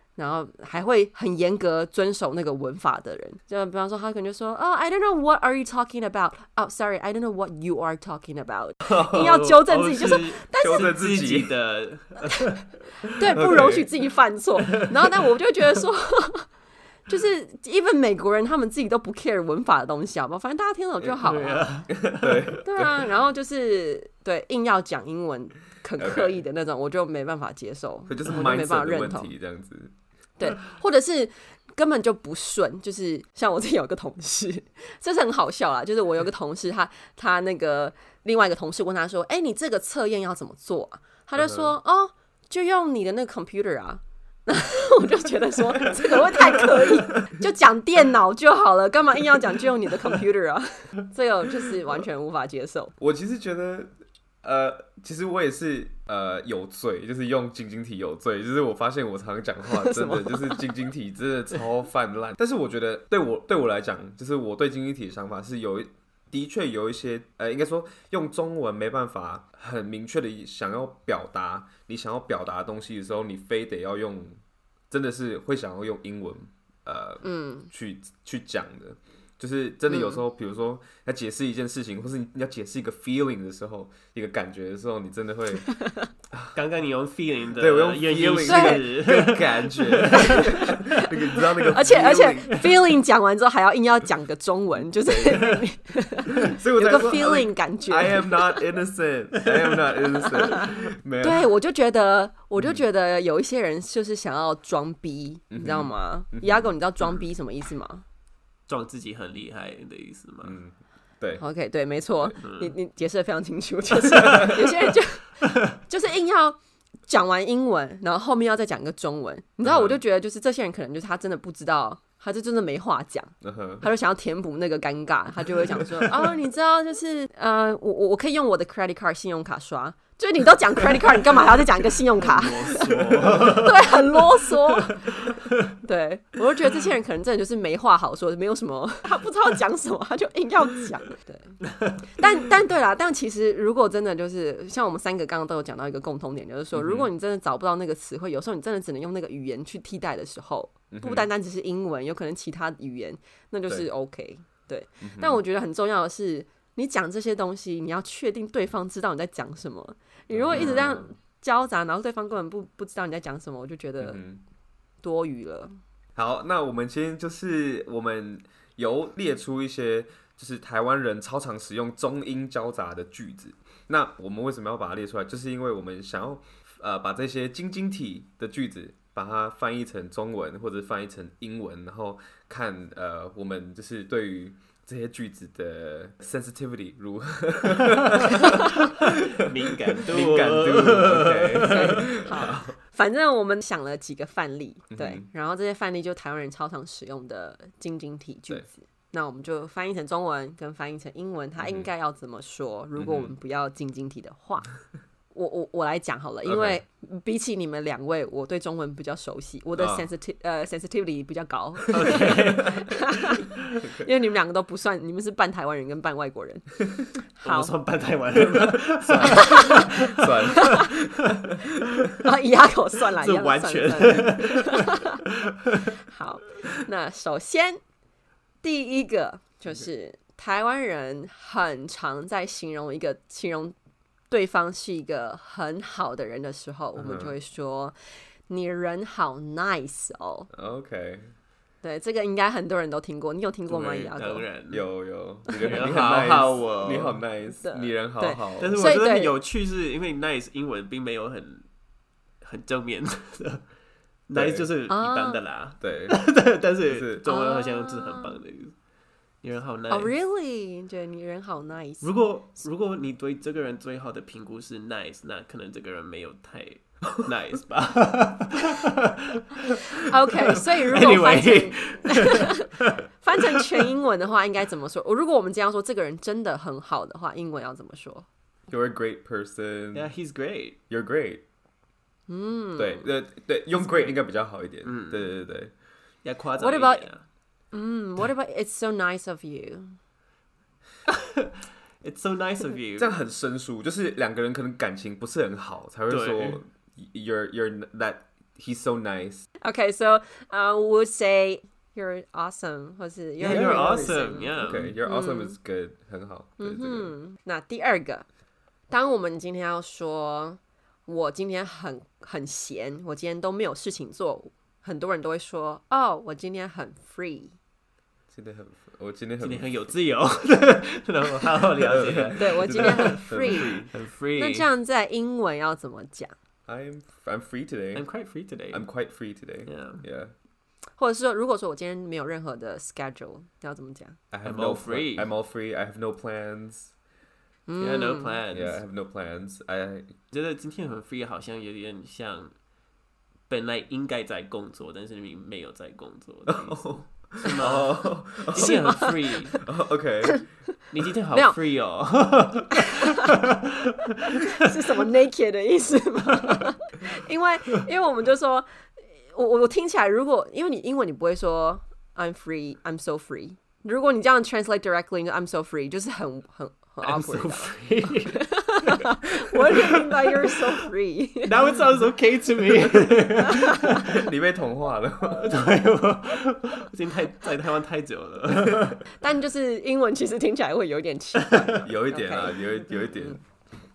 然后还会很严格遵守那个文法的人，就比方说他可能就说，哦、i don't know what are you talking about，哦、s o r r y i don't know what you are talking about，硬要纠正自己，就说是但纠哦纠正正自自己己的，对，不 OK 容许自己犯错。 然后，但我就会觉得说， 就是 even 美国人他们自己都不 care 文法的东西，好不好？反正大家听懂就好对了。啊，对啊，然后就是对硬要讲英文，很刻意的那种，我就没办法接受，所以就是我就没 mindset 办法的认问同。题，这样子。对，或者是根本就不顺，就是像我自己有个同事， 这是很好笑啦。就是我有个同事他，他那个另外一个同事问他说：“哎、你这个测验要怎么做啊？”他就说：“嗯哦，就用你的那个 computer 啊。” 那我就觉得说这个会太刻意，就讲电脑就好了，干嘛硬要讲就用你的 computer 啊？ 这个就是完全无法接受。我其实觉得，呃，其实我也是呃有罪，就是用晶晶体有罪，就是我发现我常讲话真的就是晶晶体真的超泛滥，但是我觉得对我对我来讲，就是我对晶晶体的想法是有一。的确有一些，呃，应该说用中文没办法很明确的想要表达你想要表达的东西的时候，你非得要用，真的是会想要用英文，呃，嗯，去去讲的，就是真的有时候，比如说要解释一件事情，或是你要解释一个 feeling 的时候，一个感觉的时候，你真的 会 刚刚你用 feeling 的呃对我用原因 feeling 那个是，那个感觉， 那个你知道那个 feeling，而且而且 feeling 讲完之后还要硬要讲个中文，就是 所以有我才个说哎 feeling 感觉。 I am not innocent, I am not innocent，没有， 对，我就觉得，我就觉得有一些人就是想要装逼，你知道吗？牙狗，你知道装逼什么意思吗撞自己很厉害的意思吗？嗯，对， ？OK，对，没错，你你解释的非常清楚，就是有些人就就是硬要讲完英文，然后后面要再讲一个中文，你知道，我就觉得就是这些人可能就是他真的不知道。他就真的没话讲，嗯哼，他就想要填补那个尴尬，他就会想说：“哦，你知道，就是呃，我我我可以用我的 credit card 信用卡刷，就是你都讲 credit card，你干嘛还要再讲一个信用卡？”对，很啰嗦。对，我就觉得这些人可能真的就是没话好说，没有什么，他不知道讲什么，他就硬要讲。对，但但对啦，但其实如果真的就是像我们三个刚刚都有讲到一个共同点，就是说，如果你真的找不到那个词汇，有时候你真的只能用那个语言去替代的时候，嗯不单单只是英文，有可能其他语言，那就是对嗯 OK。对，但我觉得很重要的是，你讲这些东西，你要确定对方知道你在讲什么。你如果一直这样交杂，然后对方根本不不知道你在讲什么，我就觉得嗯嗯。多余了。好，那我们今天就是我们有列出一些就是台湾人超常使用中英交杂的句子。那我们为什么要把它列出来？就是因为我们想要呃把这些晶晶体的句子把它翻译成中文或者翻译成英文，然后看呃我们就是对于这些句子的 sensitivity 如何 敏感度，敏感 度。OK， 好，反正我们想了几个范例，对，嗯然后这些范例就台湾人超常使用的晶晶体句子。那我们就翻译成中文，跟翻译成英文，嗯它应该要怎么说？如果我们不要晶晶体的 话，我我我来讲好了，因为比起你们两位，我对中文比较熟悉，我的啊 sensitive、呃 sensitivity 比较高。 因为你们两个都不算，你们是半台湾人跟半外国人。 我好们，算半台湾人吗，算了， 啊，以牙口算了，这以牙口完算全算 好。那首先第一个就是台湾人很常在形容一个形容对方是一个很好的人的时候，嗯我们就会说。你人好 nice 哦， OK，对，这个应该很多人都听过，你有听过吗？对牙口当然。 有有，你人人你好 nice，好哦你好对 nice，你人好对好，哦但是我所以觉得对有趣，是因为 nice 英文并没有很很正面 的对，nice 就是一般的啊啦。对。 就但是是中文好像是很棒的意思。你人好哦 nice。 ，really？觉得你人好 nice，如果如果你对这个人最好的评估是 nice，那可能这个人没有太 nice 吧。 OK，所以如果翻成翻成全英文的话，应该怎么说？我如果我们这样说，这个人真的很好的话，英文要怎么说？ You're a great person. Yeah, Hmm. he's great. You're great. 嗯，对对对，用 great 应该比较好一点。嗯，对对对对，要夸张一 What about- 点啊。嗯，What about it's so nice of you？ It's so nice of you. 这样很生疏，就是两个人可能感情不是很好，才会对说 You're You're that he's so nice. Okay, so uh, we'll say you're awesome，或是 you're, You're really awesome, yeah. Hmm. Okay, you're awesome is good，很好。对这个那第二个，当我们今天要说我今天很很闲，我今天都没有事情做，很多人都会说哦，我今天很 free。今天 Mm-hmm. 很，我今天今天很很有自由， 然后好好了 解，对我今天 很 free。很 free。那这样在英文要怎么讲？ ，I'm I'm free I'm today. quite free today. I'm quite free today. Yeah. Yeah. 或者是说，如果说我今天没有任何的 schedule，要怎么讲？ I have I'm no all pla- free. I'm all free. I have no plans. yeah, no Mm, plans. Yeah, I have no plans. I 觉得今天很 free，好像有点像本来应该在工作，但是你没有在工作的 意思哦是吗？今天很 free， oh, okay. 你今天好没有 free 哦。是什么 naked 的意思吗？ 因为因为我们就说，我我我听起来，如果因为你英文你不会说 I'm free, I'm so free。如果你这样 translate directly into I'm so free，就是很很很 I'm so awkward 啊的。 free. 我也明白 you're so free。 Now it sounds okay to me. 你被同化了。对，我我已经太在台湾太久了。但就是英文其实听起来会有点 奇怪。有一点啊，有一有一点。